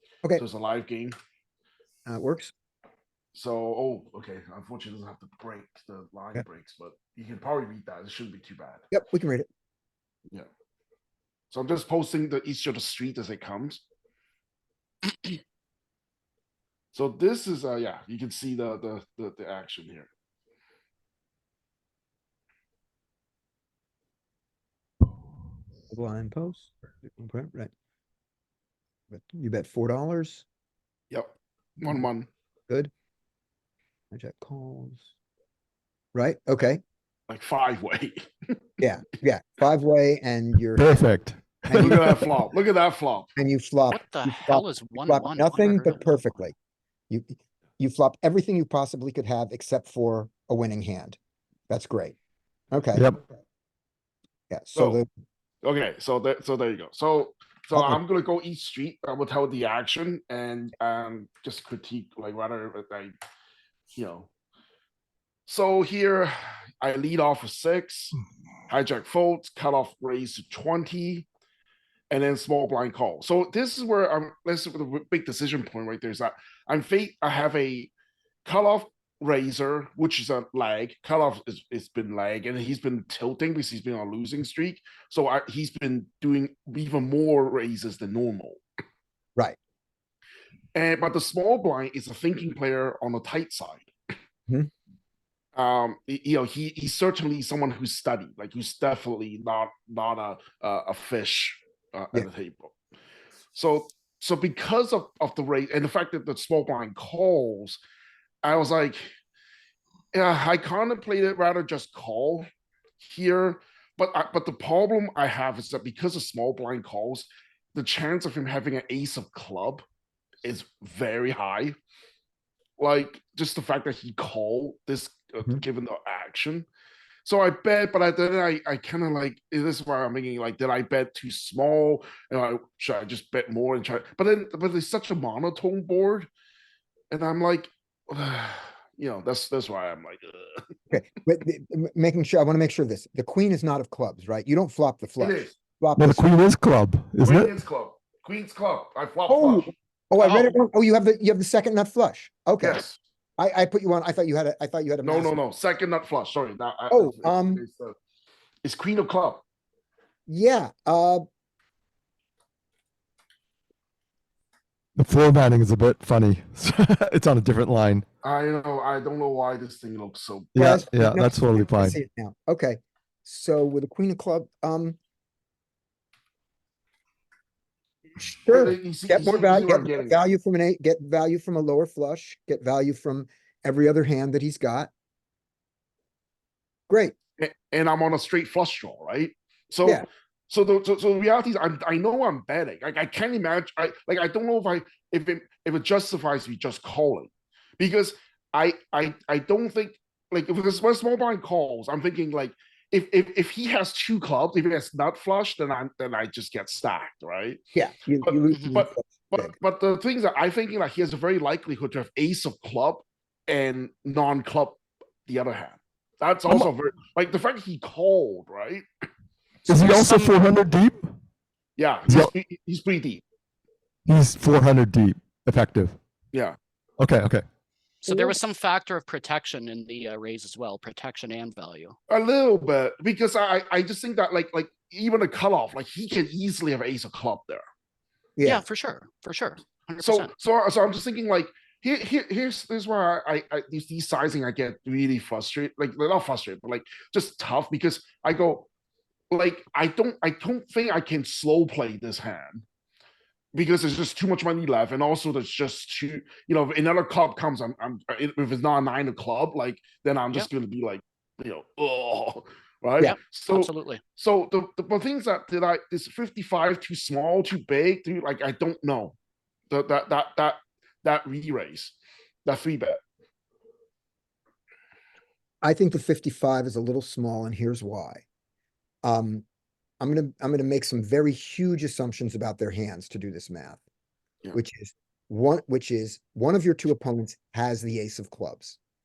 Okay. So it's a live game. Uh, it works. So, oh, okay. Unfortunately, it doesn't have to break the line Yeah. breaks, but you can probably read that. It shouldn't be too bad. Yep, we can read it. So I'm just posting the each of the street as it comes. so this is uh yeah, you can see the the the, the action here. Blind post. Okay, Right. But you bet four dollars. Yep. One one. I check calls. Right, okay, Like five way. yeah, yeah, five way and you're, Perfect. and Look you, at that flop. Look at that flop. and you flop. What the you hell flop- is you one flop one? Nothing but perfectly. You, you flop everything you possibly could have except for a winning hand. That's great. Okay. Yep. Yeah, so So- the, Okay, so that so there you go. So so Uh-oh. I'm gonna go each street. I will tell the action and um just critique like whether I you know. So here I lead off with six, hijack folds, cut off raise to twenty, and then small blind call. So this is where I'm. This is the big decision point right there. Is that I'm fate. I have a cutoff razor, which is a lag. Cutoff is it's been lag, and he's been tilting because he's been on a losing streak. So I, he's been doing even more raises than normal. Right. And but the small blind is a thinking player on the tight side. Mhm. Um, y- you know, he he's certainly someone who's studied, like who's definitely not not a a, a fish uh, Yeah. at the table. So so because of of the rate and the fact that the small blind calls, I was like, yeah, I contemplated rather just call here, but I, but the problem I have is that because of small blind calls, the chance of him having an ace of club is very high. Like just the fact that he called this uh, Mhm. given the action. So I bet, but I then I, I kind of like this is why I'm thinking like did I bet too small? And I should I just bet more and try? But then but it's such a monotone board, and I'm like, you know that's that's why I'm like, ugh. okay, but the- m- making sure, I wanna make sure of this, the queen is not of clubs, right? You don't flop the it flush. is Flop No, the the queen is club, isn't it? Queen's club, Queen's club. I flop Oh, flush. Oh, I read it wrong. Oh, you have the, you have the second nut flush. Okay. Yes. I, I put you on, I thought you had a, I thought you had a. No, no, massive- no. Second nut flush. Sorry. That, I- Oh, it's- it's- um, it's, uh, it's queen of club. Yeah, uh, The formatting is a bit funny. it's on a different line. I know. I don't know why this thing looks so. Yeah, Yes, yeah, no, that's totally I fine. see it now. Okay, so with the queen of club, um. Sure, You see- get you more see- you see value, what I'm get more getting at. value from an eight, get value from a lower flush, get value from every other hand that he's got. Great, a- and I'm on a straight flush draw, right? So, Yeah. so the so, so the reality is, I'm, I know I'm betting. Like I can't imagine. I like I don't know if I if it if it justifies me just calling, because I I I don't think like if this when small blind calls, I'm thinking like if if if he has two clubs, if he has nut flush, then I then I just get stacked, right? yeah. you- But- you lose the but- flush. But Big. but the things that I'm thinking like he has a very likelihood to have ace of club and non club the other hand. That's also very like the fact he called, right? Is he There's also some- 400 deep? Yeah, Yeah. he's, pre- he's pretty deep. He's 400 deep, effective. Yeah. Okay, okay. So there Or- was some factor of protection in the uh, raise as well, protection and value. A little bit because I I just think that like like even a cutoff like he can easily have ace of club there. Yeah, Yeah, for sure, for sure, hundred So percent. so so I'm just thinking like here, here here's this is why I I these these sizing I get really frustrated like not frustrated but like just tough because I go like I don't I don't think I can slow play this hand because there's just too much money left and also there's just too you know if another club comes I'm I'm uh, if it's not a nine of club like then I'm just gonna be like you know oh right Yep, so Absolutely. so the, the but things that did I is 55 too small, too big, too like I don't know. That that that that that re-raise, that three bet. I think the fifty-five is a little small and here's why. Um, I'm gonna, I'm gonna make some very huge assumptions about their hands to do this math. Yeah. Which is one, which is one of your two opponents has the ace of clubs.